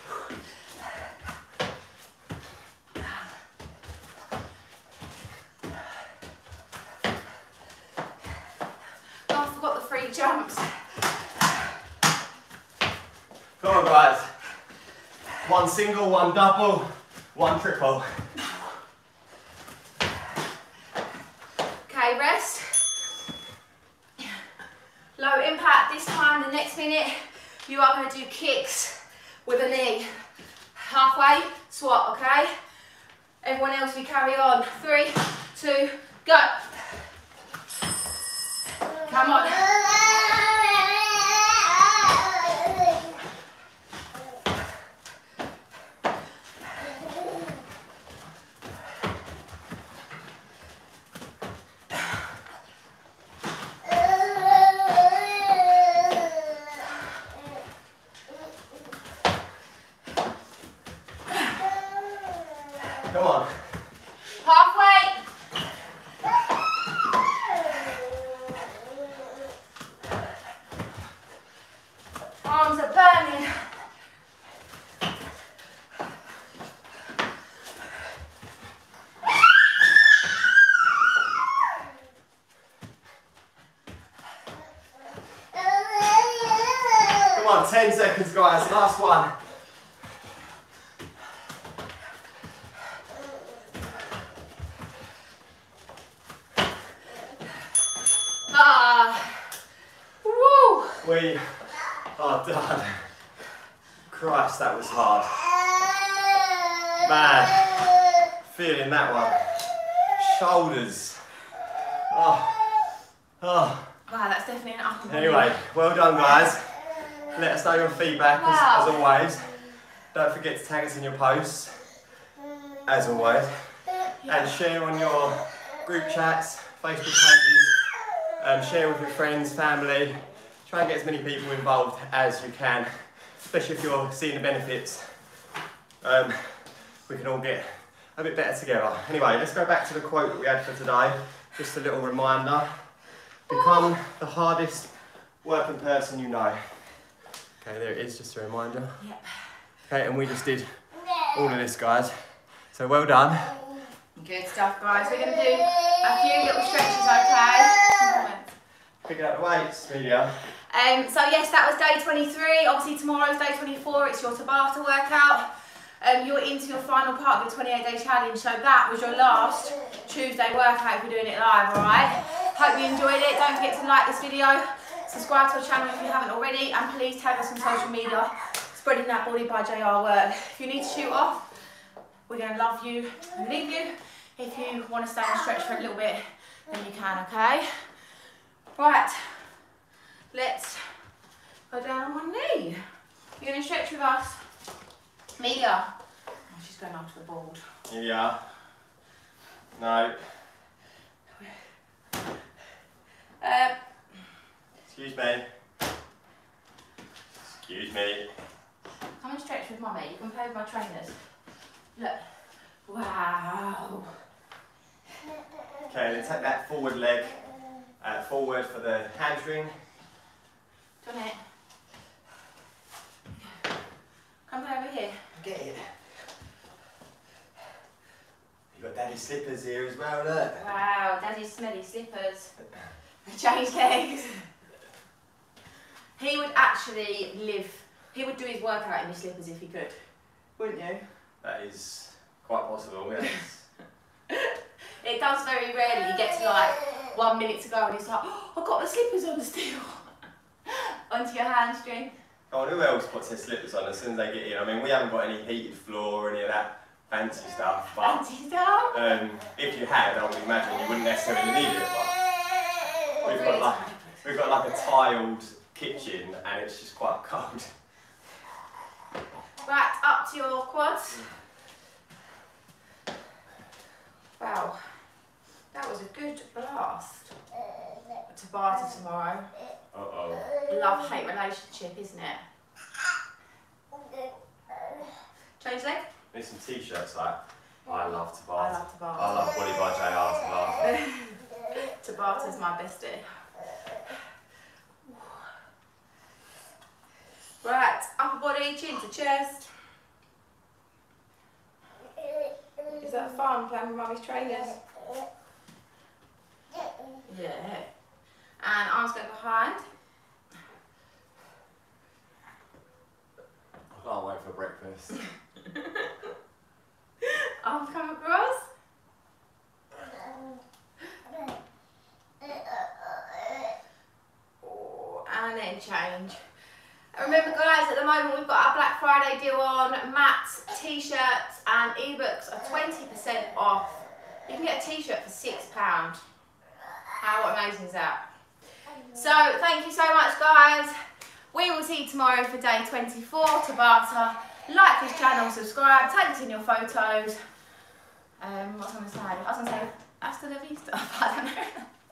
three jumps. Come on, guys. One single, one double, one triple. Okay, rest. Low impact this time, the next minute, you are gonna do kicks with a knee. Halfway, swap, okay? Everyone else, we carry on. Three, two, go. Come on. Come on. Halfway. Arms are burning. Come on, 10 seconds, guys. Last one. Ah. Woo. We are done. Christ, that was hard. Man, feeling that one. Shoulders. Oh, oh. Wow, that's definitely an upper body. Anyway, well done, guys. Let us know your feedback as, as always. Don't forget to tag us in your posts, as always, and share on your group chats, Facebook pages, and share with your friends, family. Try and get as many people involved as you can, especially if you're seeing the benefits. Um, we can all get a bit better together. Anyway, let's go back to the quote that we had for today. Just a little reminder. Become the hardest working person you know. Okay, there it is, just a reminder. Yep. Okay, and we just did all of this, guys. So well done. Good stuff, guys. We're going to do a few little stretches, okay? Pick out the weights, Media. Um, so yes, that was day 23. Obviously tomorrow's day 24. It's your Tabata workout. Um, you're into your final part of the 28 day challenge. So that was your last Tuesday workout if you're doing it live, alright? Hope you enjoyed it. Don't forget to like this video, subscribe to our channel if you haven't already, and please tag us on social media, spreading that body by JR word. If you need to shoot off, we're going to love you and leave you. If you want to stay and stretch for a little bit, then you can, okay? Right. Let's go down on one knee. You're going to stretch with us. Media. Oh, she's going onto the board. Yeah. No. Uh, Excuse me. Excuse me. come and stretch with mummy. You can play with my trainers. Look. Wow. Okay, then take that forward leg uh, forward for the hamstring. Done it. Come over here. Get it. You got daddy's slippers here as well, look. Wow, daddy's smelly slippers. Change legs. He would actually live, he would do his workout in his slippers if he could. Wouldn't you? That is quite possible, yes. It does very rarely. You get to like one minute to go and it's like, oh, I've got the slippers on still. Onto your hamstring. Oh, and who else puts their slippers on as soon as they get in? I mean, we haven't got any heated floor or any of that fancy stuff, but Fancy stuff. um, if you had, I would imagine you wouldn't necessarily need it. But we've got like we've got like a tiled kitchen, and it's just quite cold. Right, up to your quads. Wow, that was a good blast. Tabata tomorrow. Uh oh. Love-hate relationship, isn't it? Change leg. Need some t-shirts like I love Tabata. I love Tabata. I love Body by JR Tabata. Tabata's my bestie. Right, upper body, chin to chest. Is that fun playing with mummy's trainers? Yeah. And arms go behind. I can't wait for breakfast. arms come across. And then change. And Remember guys, at the moment we've got our Black Friday deal on. Mats, t-shirts and ebooks are 20% off. You can get a t-shirt for £6. How amazing is that? So thank you so much guys. We will see you tomorrow for day 24 Tabata. Like this channel, subscribe, tag us in your photos. Um, what was I going to say? I was going to say hasta la vista. I don't know.